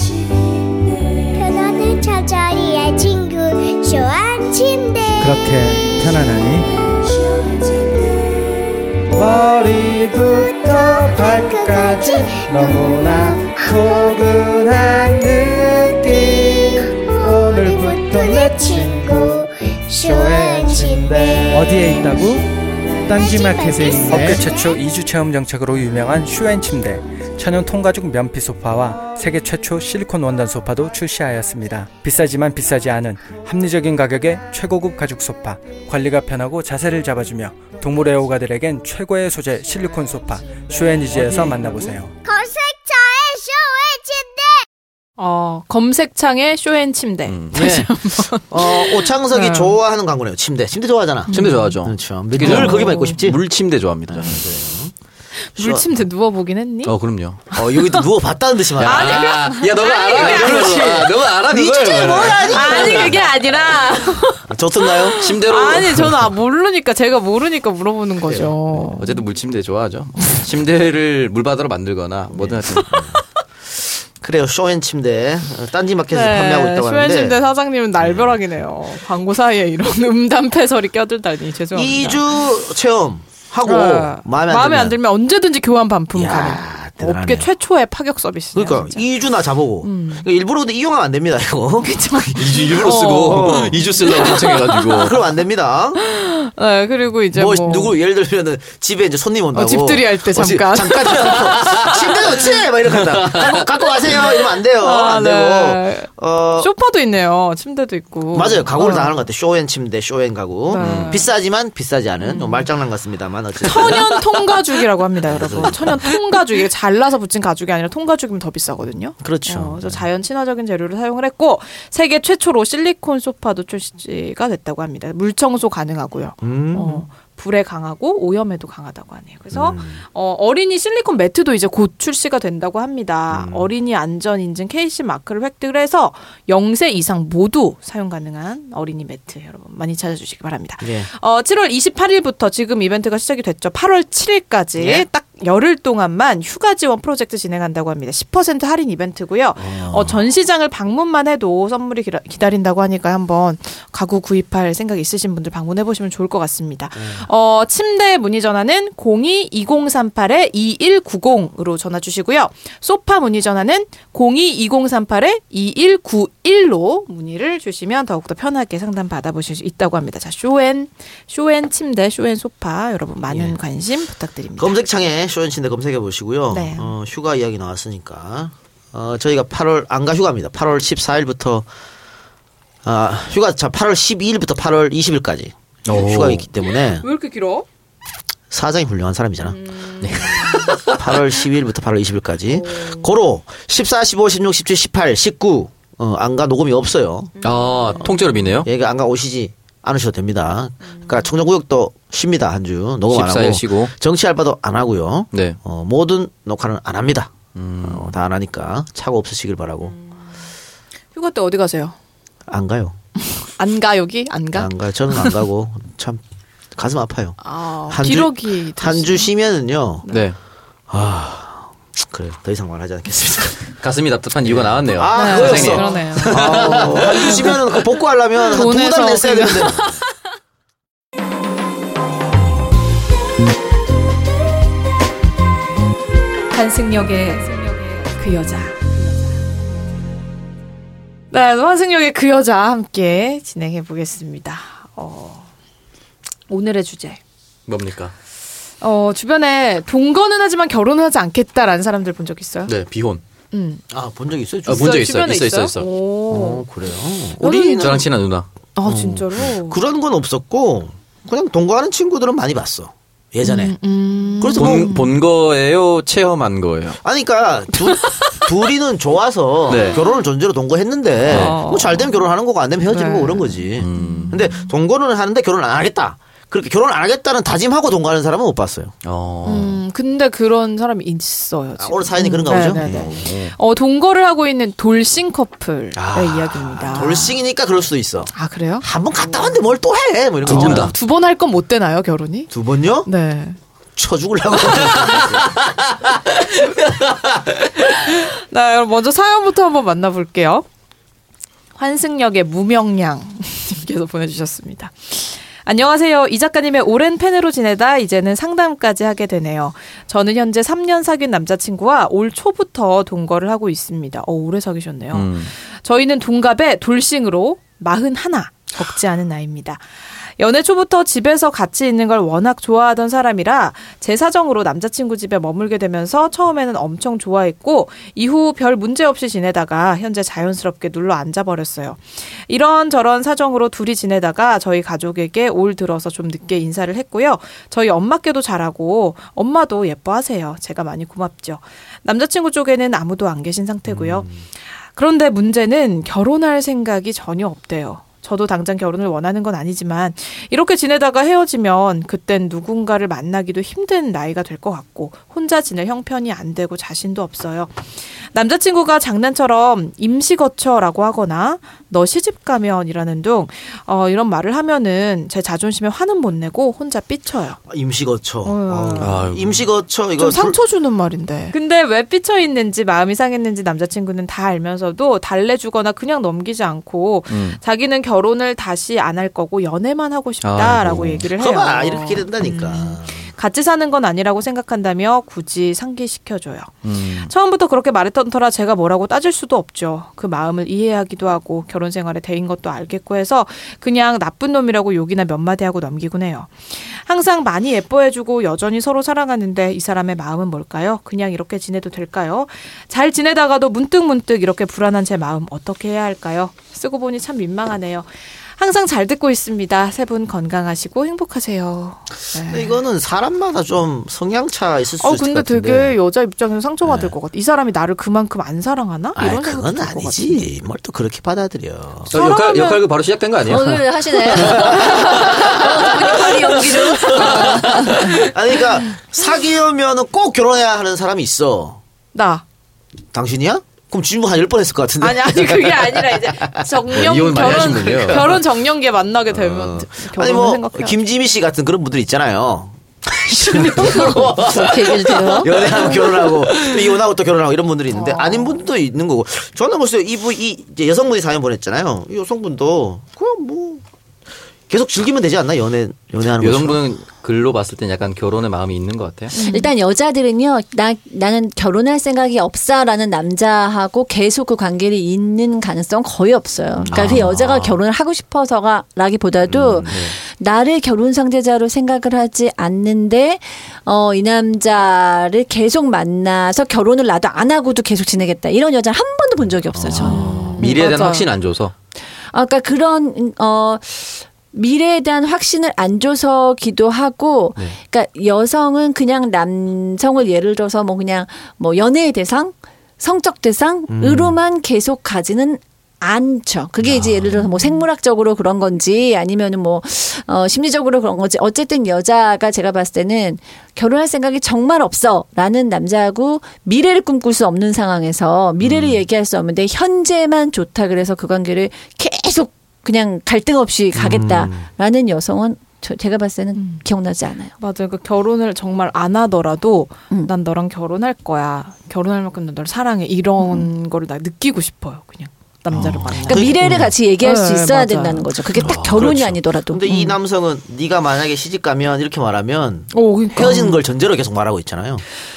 편안한 저자리의 친구 쇼한 침대 그렇게 편안하니 머리부터 발끝까지 너무나 포근한 느낌 오늘부터 내 친구 쇼한 침대 어디에 있다고? 딴지마켓에 있네 업계 최초 2주 체험 정책으로 유명한 슈엔 침대 천연 통가죽 면피 소파와 세계 최초 실리콘 원단 소파도 출시하였습니다 비싸지만 비싸지 않은 합리적인 가격의 최고급 가죽 소파 관리가 편하고 자세를 잡아주며 동물의 호가들에겐 최고의 소재 실리콘 소파 슈엔이지에서 만나보세요 검색처의 쇼한 침대 어, 검색창에 쇼앤 침대. 음. 네. 어, 오창석이 좋아하는 광고네요. 침대. 침대 좋아하잖아. 침대 좋아하죠. 그렇죠. 늘 거기만 있고 싶지. 물 침대 좋아합니다. 음? 물 침대 누워보긴 했니? 어, 그럼요. 어, 여기도 누워봤다는 듯이 말해. 야, 너가 알아. 그렇지. 너가 알아. 네 그걸. 주제에 뭘 아니? 어, 아니 그게 아니라 좋던가요? 침대로. 아니 저는 아, 모르니까 제가 모르니까 물어보는 거죠. 어쨌든 물 침대 좋아하죠. 뭐, 침대를 물바다로 만들거나 뭐든 하여튼. 네. 그래요. 쇼앤 침대. 어, 딴지 마켓에서 판매하고 있다고 쇼앤 하는데. 침대 네, 사장님은 날벼락이네요. 광고 사이에 이런 음담 패설이 껴들다니 죄송합니다. 2주 체험 하고 네. 마음에 안 들면, 언제든지 교환 반품 이야, 가능. 대단하네요. 업계 최초의 파격 서비스. 그러니까 2주나 자보고 그러니까 일부러 근데 이용하면 안 됩니다 이거. 어. 이주 일부러 쓰고 이주 쓰려고 신청해가지고. 그럼 안 어, 됩니다. 네, 그리고 이제 뭐, 뭐, 누구 예를 들면은 집에 이제 손님 온다고 어, 집들이 할때 어, 집- 잠깐. 잠깐 들어가서 침대 놓지 막 이렇게 한다 갖고, 갖고 가세요 이러면 안 돼요 아, 안 네. 되고 어 소파도 있네요. 침대도 있고. 맞아요 가구를 어. 다 하는 것 같아요 쇼앤 침대 쇼앤 가구 음, 네. 비싸지만 비싸지 않은 뭐 말장난 같습니다만 어쨌든 천연 통가죽이라고 합니다, 여러분. 천연 통가죽 이게 잘라서 붙인 가죽이 아니라 통가죽이면 더 비싸거든요. 그렇죠. 어, 그래서 자연 친화적인 재료를 사용을 했고 세계 최초로 실리콘 소파도 출시가 됐다고 합니다. 물 청소 가능하고요. 음. 어, 불에 강하고 오염에도 강하다고 하네요. 그래서 어, 어린이 실리콘 매트도 이제 곧 출시가 된다고 합니다. 음. 어린이 안전 인증 KC 마크를 획득을 해서 0세 이상 모두 사용 가능한 어린이 매트 여러분 많이 찾아주시기 바랍니다. 예. 어, 7월 28일부터 지금 이벤트가 시작이 됐죠. 8월 7일까지 예. 딱 열흘 동안만 휴가 지원 프로젝트 진행한다고 합니다. 10% 할인 이벤트고요. 어, 전 시장을 방문만 해도 선물이 기라- 기다린다고 하니까 한번 가구 구입할 생각 있으신 분들 방문해 보시면 좋을 것 같습니다. 어, 침대 문의 전화는 022038-2190으로 전화 주시고요. 소파 문의 전화는 022038-2191로 문의를 주시면 더욱더 편하게 상담 받아보실 수 있다고 합니다. 자, 쇼앤, 쇼앤 침대, 쇼앤 소파 여러분 예. 많은 관심 부탁드립니다. 검색창에 쇼앤 침대 검색해 보시고요 네. 어, 휴가 이야기 나왔으니까 어, 저희가 8월 안가 휴가입니다 8월 14일부터 아 휴가 자 8월 12일부터 8월 20일까지 오. 휴가 있기 때문에 왜 이렇게 길어? 사장이 훌륭한 사람이잖아. 네. 8월 12일부터 8월 20일까지. 고로 14, 15, 16, 17, 18, 19. 어, 안가 녹음이 없어요. 아, 통째로 미네요? 얘가 안가 오시지 않으셔도 됩니다. 그러니까 청정구역도 쉽니다. 한 주. 녹음 안 14일 하고. 쉬고. 정치 알바도 안 하고요. 네. 어, 모든 녹화는 안 합니다. 어, 다 안 하니까 차고 없으시길 바라고. 휴가 때 어디 가세요? 안 가요. 안 가 여기? 안 가? 안 가요. 저는 안 가고 참 가슴 아파요. 그러니까? 아, 한 주- 기러기 한 주 쉬면은요. 네. 그래요. 더 이상 말하지 않겠습니다. 가슴이 답답한 이유가 나왔네요. 아, 네, 그거였어. 그러네요. 아, 한주 쉬면은 그 복구하려면 돈에서 두달 냈어야 그냥. 되는데. 환승역의 그 여자. 네, 환승역의 그 여자 함께 진행해 보겠습니다. 어, 오늘의 주제. 뭡니까? 어, 주변에 동거는 하지만 결혼은 하지 않겠다라는 사람들 본 적 있어요? 네, 비혼. 음. 아, 본 적 있어요? 아, 본적 있어요. 주변에 있어, 있어, 있어. 오. 어, 그래요. 우리는- 우리는 저랑 친한 누나. 어. 아, 진짜로? 그런 건 없었고 그냥 동거하는 친구들은 많이 봤어. 예전에. 음, 그래서 뭐 본, 본 거예요? 체험한 거예요? 아니 그러니까 두, 둘이는 좋아서 네. 결혼을 존재로 동거했는데 어. 뭐 잘 되면 결혼하는 거고 안 되면 헤어지는 네. 거고 그런 거지. 음. 근데 동거는 하는데 결혼 안 하겠다. 그렇게 결혼 안 하겠다는 다짐하고 동거하는 사람은 못 봤어요. 어. 음, 근데 그런 사람이 있어요. 아, 지금. 오늘 사연이 그런가 네, 보죠. 네, 네. 어, 동거를 하고 있는 돌싱 커플의 아, 이야기입니다. 네. 돌싱이니까 그럴 수도 있어. 아, 그래요? 한 번 갔다 왔는데 뭘 또 해? 뭐 이런 거. 있잖아. 두 번 할 건 못 되나요, 결혼이? 두 번요? 네. 쳐 죽으려고. 네, 여러분 먼저 사연부터 한번 만나볼게요. 환승역의 무명량님께서 보내주셨습니다. 안녕하세요. 이 작가님의 오랜 팬으로 지내다 이제는 상담까지 하게 되네요. 저는 현재 3년 사귄 남자친구와 올 초부터 동거를 하고 있습니다. 어, 오래 사귀셨네요. 음. 저희는 동갑의 돌싱으로 41, 적지 않은 나이입니다. 연애 초부터 집에서 같이 있는 걸 워낙 좋아하던 사람이라 제 사정으로 남자친구 집에 머물게 되면서 처음에는 엄청 좋아했고 이후 별 문제 없이 지내다가 현재 자연스럽게 눌러 앉아버렸어요. 이런저런 사정으로 둘이 지내다가 저희 가족에게 올 들어서 좀 늦게 인사를 했고요. 저희 엄마께도 잘하고 엄마도 예뻐하세요. 제가 많이 고맙죠. 남자친구 쪽에는 아무도 안 계신 상태고요. 그런데 문제는 결혼할 생각이 전혀 없대요. 저도 당장 결혼을 원하는 건 아니지만 이렇게 지내다가 헤어지면 그땐 누군가를 만나기도 힘든 나이가 될 것 같고 혼자 지낼 형편이 안 되고 자신도 없어요. 남자친구가 장난처럼 임시 거처라고 하거나 너 시집 가면이라는 둥 어, 이런 말을 하면은 제 자존심에 화는 못 내고 혼자 삐쳐요. 임시 거처. 아이고. 임시 거처 이거 어. 좀 돌- 상처 주는 말인데. 근데 왜 삐쳐 있는지 마음이 상했는지 남자친구는 다 알면서도 달래주거나 그냥 넘기지 않고 음. 자기는 결혼을 다시 안 할 거고 연애만 하고 싶다라고 아이고. 얘기를 해요. 음. 커봐 이렇게 된다니까. 네. 같이 사는 건 아니라고 생각한다며 굳이 상기시켜줘요. 처음부터 그렇게 말했던 터라 제가 뭐라고 따질 수도 없죠. 그 마음을 이해하기도 하고 결혼 생활에 대인 것도 알겠고 해서 그냥 나쁜 놈이라고 욕이나 몇 마디 하고 넘기곤 해요. 항상 많이 예뻐해주고 여전히 서로 사랑하는데 이 사람의 마음은 뭘까요? 그냥 이렇게 지내도 될까요? 잘 지내다가도 문득문득 이렇게 불안한 제 마음 어떻게 해야 할까요? 쓰고 보니 참 민망하네요. 항상 잘 듣고 있습니다. 세 분 건강하시고 행복하세요. 근데 이거는 사람마다 좀 성향 차 있을 수 어, 있을 것 근데 같은데. 되게 여자 입장에서 상처받을 것 같아. 이 사람이 나를 그만큼 안 사랑하나? 아, 이런 생각이 그건 들것 같아. 아니지. 뭘 또 그렇게 받아들여. 저 역할, 역할극 바로 시작된 거 아니에요? 오늘 어, 하시네. 보니콜이 연기를. 아니 그러니까 사귀면 꼭 결혼해야 하는 사람이 있어. 나. 당신이야? 그럼 질문 한 10번 했을 것 같은데. 아니, 아니, 그게 아니라 이제 정령, 이혼 결혼, 많이 하시는군요. 결혼 정령계 만나게 되면 어. 결혼을 아니 뭐 생각해야 김지미 씨 같은 그런 분들 있잖아요. 뭐. 그렇게 얘기를 돼요? 연애하고 결혼하고 또 이혼하고 또 결혼하고 이런 분들이 있는데 아닌 분도 있는 거고 저는 벌써 이분 이 이제 여성분이 사연 보냈잖아요. 이 여성분도 그냥 뭐 계속 즐기면 되지 않나 연애 연애하는 거. 여성분은 글로 봤을 땐 약간 결혼의 마음이 있는 것 같아요. 일단 여자들은요, 나, 나는 결혼할 생각이 없어라는 남자하고 계속 그 관계를 잇는 가능성 거의 없어요. 그러니까 아. 그 여자가 결혼을 하고 싶어서가 라기보다도 음, 네. 나를 결혼 상대자로 생각을 하지 않는데, 어, 이 남자를 계속 만나서 결혼을 나도 안 하고도 계속 지내겠다. 이런 여자를 한 번도 본 적이 없어요, 저는. 음. 미래에 대한 맞아요. 확신 안 줘서. 아까 그런 음, 어 미래에 대한 확신을 안 줘서기도 하고, 그러니까 여성은 그냥 남성을 예를 들어서 뭐 그냥 뭐 연애의 대상, 성적 대상으로만 계속 가지는 않죠. 그게 이제 예를 들어서 뭐 생물학적으로 그런 건지 아니면은 뭐 어, 심리적으로 그런 건지 어쨌든 여자가 제가 봤을 때는 결혼할 생각이 정말 없어라는 남자하고 미래를 꿈꿀 수 없는 상황에서 미래를 얘기할 수 없는데 현재만 좋다 그래서 그 관계를 계속 그냥 갈등 없이 가겠다라는 여성은 저, 제가 봤을 때는 음. 기억나지 않아요. 맞아요. 그 결혼을 정말 안 하더라도 음. 난 너랑 결혼할 거야. 결혼할 만큼 난 너를 사랑해. 음. 이런 거를 나 느끼고 싶어요. 그냥 남자를 만나. 그러니까 미래를 같이 얘기할 수 네, 있어야 맞아요. 음. 된다는 거죠. 그게 딱 결혼이 아니더라도. 음. 근데 이 남성은 네가 만약에 시집 가면 이렇게 말하면 오, 그러니까. 헤어지는 걸 전제로 계속 말하고 있잖아요.